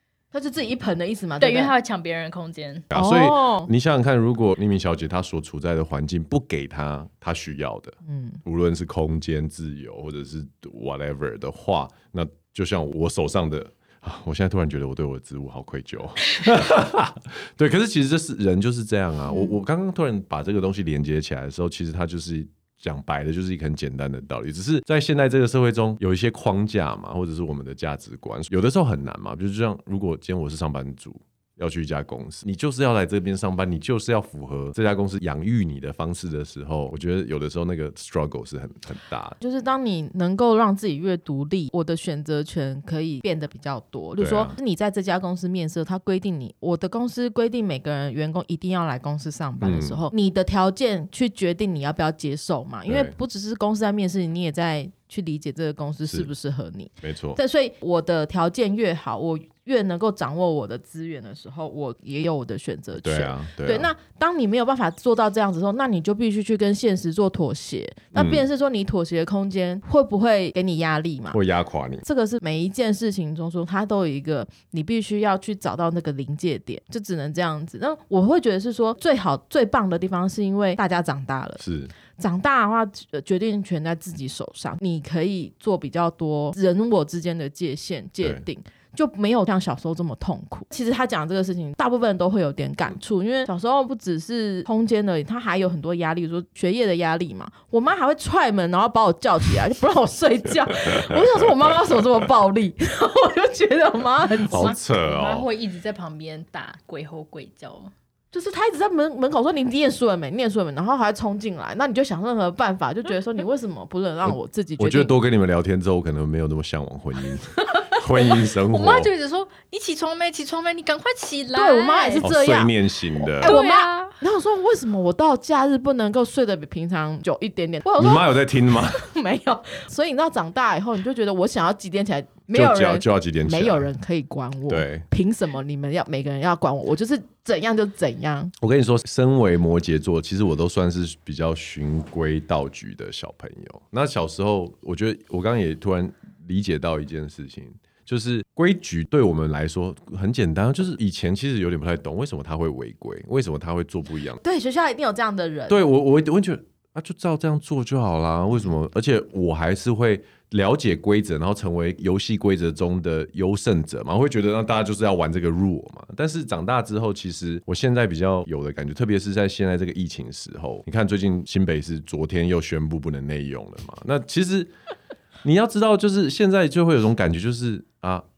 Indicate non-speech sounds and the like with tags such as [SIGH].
它是自己一盆的意思嘛？对，不因为它会抢别人的空间。啊，哦所以你想想看，如果匿名小姐她所处在的环境不给她她需要的，嗯，无论是空间自由或者是 whatever 的话，那就像我手上的。啊！我现在突然觉得我对我的植物好愧疚， [LAUGHS] 对。可是其实这是人就是这样啊。嗯我我刚刚突然把这个东西连接起来的时候，其实它就是讲白了，就是一个很简单的道理。只是在现在这个社会中，有一些框架嘛，或者是我们的价值观，有的时候很难嘛。就是像如果今天我是上班族，要去一家公司，你就是要来这边上班，你就是要符合这家公司养育你的方式的时候，我觉得有的时候那个 struggle 是很很大的。就是当你能够让自己越独立，我的选择权可以变得比较多。就是说对啊，你在这家公司面试，它规定你，我的公司规定每个人员工一定要来公司上班的时嗯候，你的条件去决定你要不要接受嘛。因为对不只是公司在面试你，你也在去理解这个公司是哦适不适合你。没错，对，所以我的条件越好，我越能够掌握我的资源的时候，我也有我的选择权。对啊，对啊。对，那当你没有办法做到这样子的时候，那你就必须去跟现实做妥协。嗯那变成是说，你妥协的空间会不会给你压力嘛？会压垮你。这个是每一件事情中说，它都有一个你必须要去找到那个临界点，就只能这样子。那我会觉得是说，最好最棒的地方是因为大家长大了，是，长大的话，呃决定权在自己手上，你可以做比较多人我之间的界限界定。就没有像小时候这么痛苦。其实他讲这个事情，大部分人都会有点感嗯触，因为小时候不只是空间而已，他还有很多压力，比如说学业的压力嘛。我妈还会踹门，然后把我叫起来，就不让我睡 [LAUGHS] 觉。我就想说，我妈妈怎么这么暴力？然后我就觉得我妈很 [LAUGHS] 好扯哦我妈会一直在旁边打鬼吼鬼叫。就是他一直在门门口说你念书了没？念书了没？然后还冲进来，那你就想任何办法，就觉得说你为什么不能让我自己我决觉得定？多跟你们聊天之后，我可能没有那么向往婚 [LAUGHS] 姻，婚姻生我活。妈就一直说：“你起床没？起床没？你赶快起来！”对我妈也是哦这样碎念型的。哎、我对妈，啊然后我说为什么我到假日不能够睡得比平常久一点点？我有你说妈有在听吗？ [LAUGHS] 没有，所以你知道长大以后，你就觉得我想要几点起来，没就有就要人就要几点起来？没有人可以管我，对，凭什么你们要每个人要管我？我就是怎样就怎样，我跟你说，身为摩羯座，其实我都算是比较循规蹈矩的小朋友。那小时候，我觉得我刚刚也突然理解到一件事情，就是规矩对我们来说很简单，就是以前其实有点不太懂为什么他会违规，为什么他会做不一样的对，学校一定有这样的人，对我，我我会觉得啊，就照这样做就好啦。为什么？而且我还是会了解规则，然后成为游戏规则中的优胜者嘛，会觉得让大家就是要玩这个 rule 嘛。但是长大之后，其实我现在比较有的感觉，特别是在现在这个疫情时候，你看最近新北市昨天又宣布不能内用了嘛，那其实。你要知道，就是现在就会有种感觉，就是啊，